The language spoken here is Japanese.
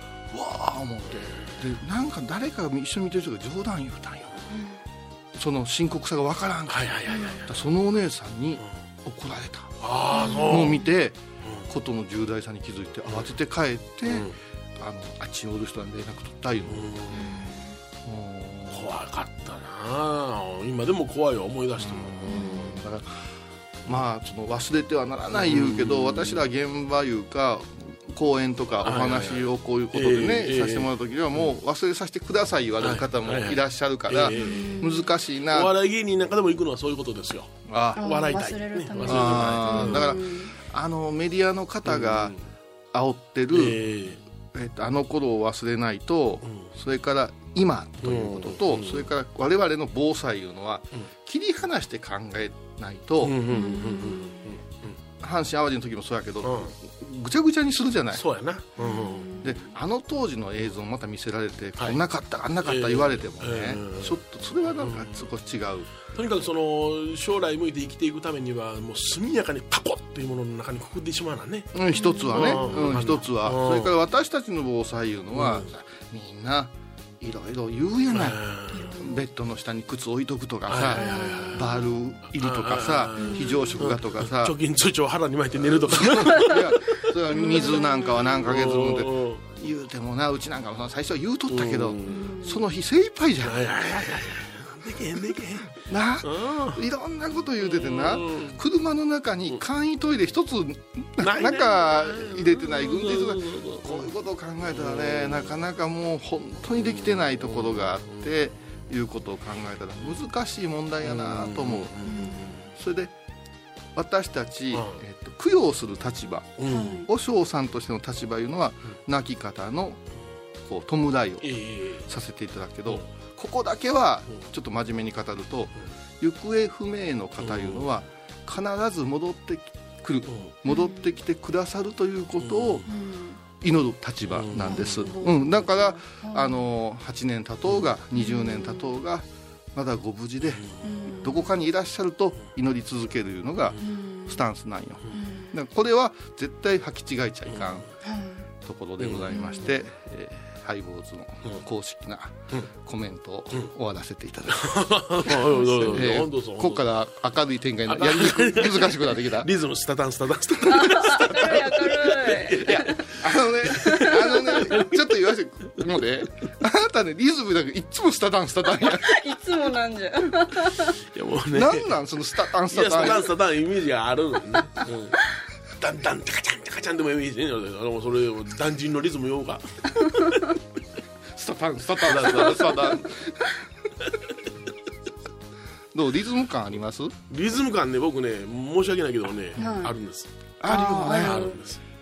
うわー思ってでなんか誰かが一緒に見てる人が冗談言うたんよその深刻さがわからんからはいはいはいはいだからそのお姉さんに怒られたああのそをう見て事の重大さに気づいて慌てて帰って、うんあのあっちにおる人に連絡取ったいうのうんも怖かったな今でも怖いよ思い出してもうだからまあその忘れてはならない言うけど、うん私ら現場いうか講演とかおはいはいはい話をこういうことでえね、えさせてもらう時にはもう忘れさせてください言われる方もはいはいいらっしゃるからええ難しいおな笑い芸人なんかでも行くのはそういうことですよああ笑いたい忘れるためにね忘あれーてもだかららいあのメディアの方うがん煽ってえる、えっと、あの頃を忘れないと、うそれから今ということと、うんそれから我々の防災いうのは、うん切り離して考えないえと、うんうんうんうんうん阪神・淡路の時もそうやけど、うんぐちゃぐちゃにするじゃないそうやなうんうんであの当時の映像をまた見せられて、はいこんなかったあんなかったええ言われてもね、ええちょっとそれはなんか少し違う、とにかくその将来向いて生きていくためにはもう速やかにタコっていうものの中にくくってしまうなねうん、一つはね、うんうん、一つは、うんそれから私たちの防災いうのは、うんみんないろいろ言うやない、うんベッドの下に靴置いとくとかはいはさいはいバール入りとかさうん非常食がとかさ貯金通帳を腹に巻いて寝るとかいやそれは水なんかは何ヶ月分でうん言うてもなうちなんかもさ最初は言うとったけうどんその日精一杯じゃいやいやいやいやできへんできへんんなうんいろんなこと言うててなうん車の中に簡易トイレ一つないね中入れてない軍手とかそうそうそうこういうことを考えたらねなかなかもう本当にできてないところがあっていうことを考えたら難しい問題やなと思うそれで私たち、うんえっと、供養する立場うんうんはい和尚さんとしての立場いうのは、亡き方のこう弔いをいいいいさせていただくけうどんここだけはうんちょっと真面目に語ると行方不明の方いうのは必ず戻ってくる戻ってきてくださるということを祈る立場なんです、うんうん、だからうんあの8年経とうが20年経とうがまだご無事でうんどこかにいらっしゃると祈り続けるいうのがうんスタンスなんようんだからこれは絶対履き違えちゃいかんはいところでございまして、えーハイボーズの公式なコメントを終わらせていただきます、うんどうぞどうぞえーどうぞここから 明るい展開になやりにくい難しくなってきたリズムスタタンスタタンスタタン明るい明るいいいやあのねあのねちょっと言わせてもうねあなたねリズムだけいっつもスタダンスタダンやつもなんじゃいやもうねなんなんそのスタダンスいやタスダタンンスタダンイメージがある のにね、うん、ダンダンタカチャンタカチャンでもイメージねあのそれをダンジンのリズムようがスタダンスタダンスタダンスタダンどうリズム感ありますリズム感ね僕ね申し訳ないけどね、はいあるんですあるよねああるるんです